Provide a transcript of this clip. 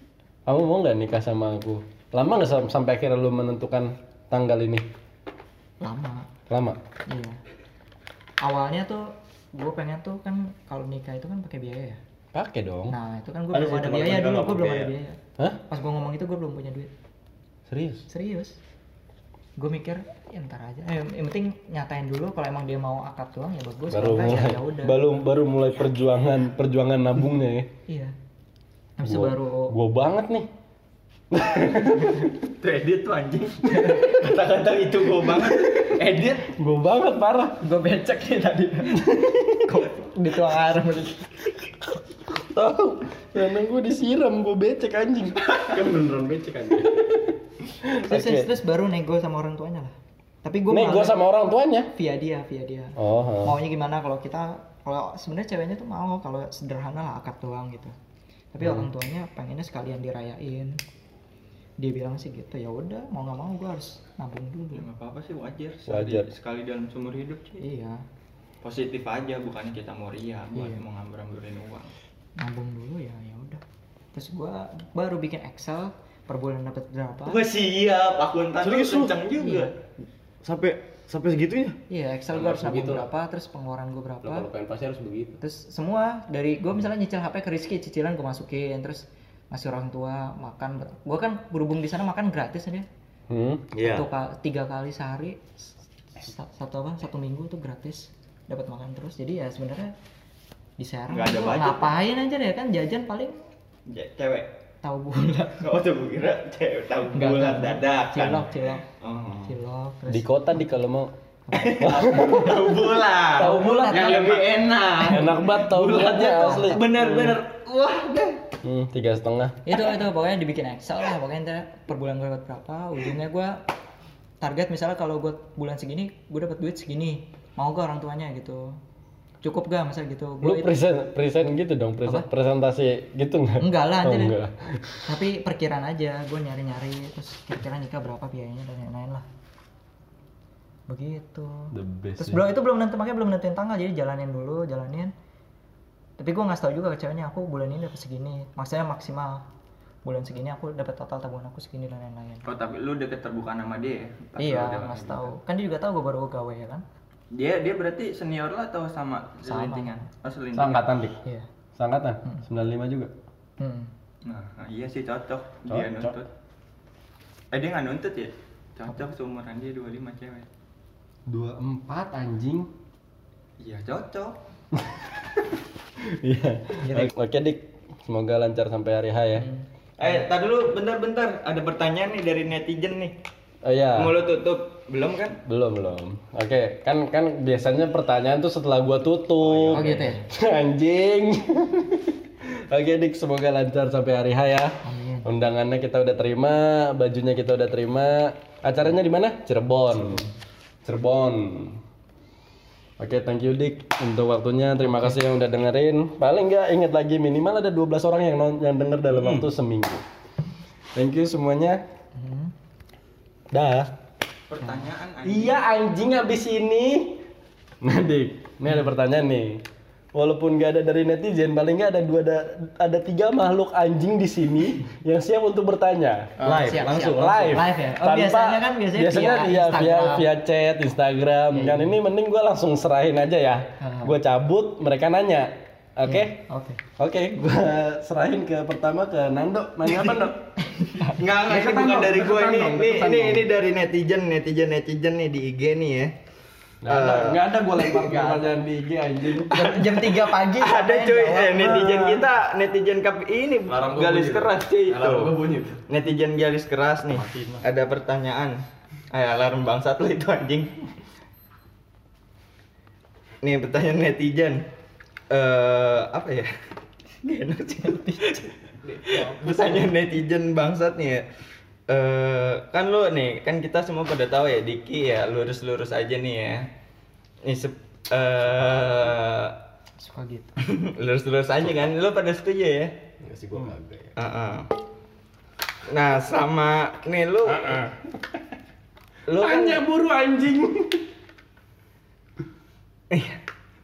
kamu mau nggak nikah sama aku lama nggak sam- sampai akhirnya lu menentukan tanggal ini lama lama Iya. Awalnya tuh gue pengen tuh kan kalau nikah itu kan pakai biaya ya. pakai dong Nah itu kan gue Ada belum sih ada teman biaya gue dulu, nggak gue belum ada pakai biaya. hah Pas gue ngomong itu gue belum punya duit. serius Serius? Gue mikir ya ntar aja. Eh, yang penting nyatain dulu kalau emang dia mau akad doang ya bagus. baru kalau enggak, mulai ya udah. baru baru mulai perjuangan perjuangan nabungnya ya Iya. Habis itu Gua- baru gua banget nih Tuh edit tuh anjing. Kata-kata itu gue banget. Edit. gua banget parah gue becek nih tadi. Kok dituang air sama dia. tahu karena gue disiram gue becek anjing Kan beneran becek anjing. terus, terus, terus baru nego sama orang tuanya lah. Tapi gue nih gue sama orang tuanya via dia, via dia. oh ha. maunya gimana kalau kita kalau sebenarnya ceweknya tuh mau kalau sederhana lah akad doang gitu tapi orang tuanya pengennya sekalian dirayain dia bilang sih gitu ya udah mau nggak mau gue harus nabung dulu Ya nggak apa-apa sih wajar. Wajar. Sekali, sekali dalam seumur hidup sih. iya Positif aja bukan kita mau ria buat mau ngambil-ngambilin uang. nabung dulu ya ya udah terus gua baru bikin Excel per bulan dapat berapa Gue siap, akuntan lu Serius lu? kenceng juga. Sampai sampai segitunya? iya Excel gua harus nabung Harus begitu lah. berapa terus pengeluaran gua berapa Nah, kalau pengen pasti harus begitu. terus semua dari gue misalnya nyicil HP ke Rizky cicilan gue masukin terus masih orang tua makan gue kan berhubung di sana makan gratis aja Hmm. Iya. satu ka- tiga kali sehari sa- satu apa satu minggu tuh gratis dapat makan terus jadi ya sebenarnya di Serang Nggak ada gua budget. ngapain aja deh kan jajan paling Ya, cewek. tahu bulat Oh, tuh gue kira cewek tahu Nggak, bulan nggak. dadakan. cilok cilok Oh. cilok terus Di kota di kalau mau Tahu bulan. Tahu bulat. Yang lebih enak. enak banget tahu bulatnya asli. Bener-bener. Wah, deh. Hmm, tiga setengah. itu itu pokoknya dibikin Excel lah pokoknya ntar per bulan gue dapat berapa ujungnya gue target misalnya kalau gue bulan segini gue dapat duit segini mau gak orang tuanya gitu cukup gak misalnya gitu Lu gue present present gitu dong, presen- presentasi gitu nggak? enggak lah Oh, anjir. ya. enggak. tapi perkiraan aja gue nyari nyari terus kira-kira nikah berapa biayanya dan lain-lain lah begitu The best. terus belum itu belum nentu makanya belum nentuin tanggal jadi jalanin dulu jalanin tapi gue nggak tahu juga ke ceweknya aku bulan ini dapat segini maksudnya maksimal bulan segini aku dapat total tabungan aku segini dan lain-lain Oh, tapi lu udah keterbukaan sama dia ya? Pas iya lu udah- nggak tahu kan dia juga tahu gue baru gawe ya kan Dia dia berarti senior lah atau sama selintingan? Oh, selintingan. Seangkatan dik. iya Seangkatan. 95 juga. hmm. Nah, iya sih cocok. Dia Cocok. nuntut. Eh, dia nggak nuntut ya? Cocok seumuran dia 25 cewek. 24 anjing. Iya, cocok. Iya. Oke dik, semoga lancar sampai hari H ya. Hmm. Eh, tar dulu bentar-bentar. Ada pertanyaan nih dari netizen nih. Oh iya. Ah. Mau lu tutup? Belum kan? Belum belum. Oke, kan kan biasanya pertanyaan tuh setelah gua tutup. oh gitu ya Anjing. Oke Dik, semoga lancar sampai hari H ya. Amin. Undangannya kita udah terima, bajunya kita udah terima. Acaranya di mana? Cirebon. Cirebon. Oke, thank you Dik untuk waktunya. Terima kasih yang udah dengerin. Paling nggak inget lagi minimal ada 12 orang yang non- yang denger dalam waktu seminggu. Thank you semuanya. Hmm. Dah. Pertanyaan anjing. Iya anjing abis ini. Nah Dik, ini ada pertanyaan nih. Walaupun gak ada dari netizen, paling nggak ada dua ada, ada tiga makhluk anjing di sini yang siap untuk bertanya. Live siap, langsung. siap. Live. Live ya? Oh, biasanya kan biasanya via iya, via, Instagram. Iya, via chat, Instagram. Kan ini mending gue langsung serahin aja ya. Ah. Iya. Gue cabut, mereka nanya. Oke? oke Oke, gue serahin ke pertama ke Nando. Nanya apa, Nando? Enggak, enggak, ini bukan dari gue ini. Ini, ini, ini dari netizen, netizen, netizen nih di IG nih ya. Nggak ada, nggak ada gue lempar pertanyaan di IG anjing. jam, jam 3 pagi Ada katanya cuy, jawab. eh, netizen kita, netizen kap ini Alarm gua garis bunyi tuh. keras cuy itu. Alarm gua bunyi tuh. Netizen garis keras nih. Ada pertanyaan. Ayo alarm bangsat lo itu anjing. Nih pertanyaan netizen. Eh apa ya? Gak enak sih. Pertanyaan netizen bangsat nih ya. Eh, kan lo nih, kan kita semua pada tahu ya Diki ya lurus-lurus aja nih ya. Nih sep- eh, suka gitu lurus-lurus aja kan. Lo pada setuju ya? Enggak sih gua kagak ya. Heeh. Nah, sama nih lu. Lu kan Tanya buru anjing. Eh,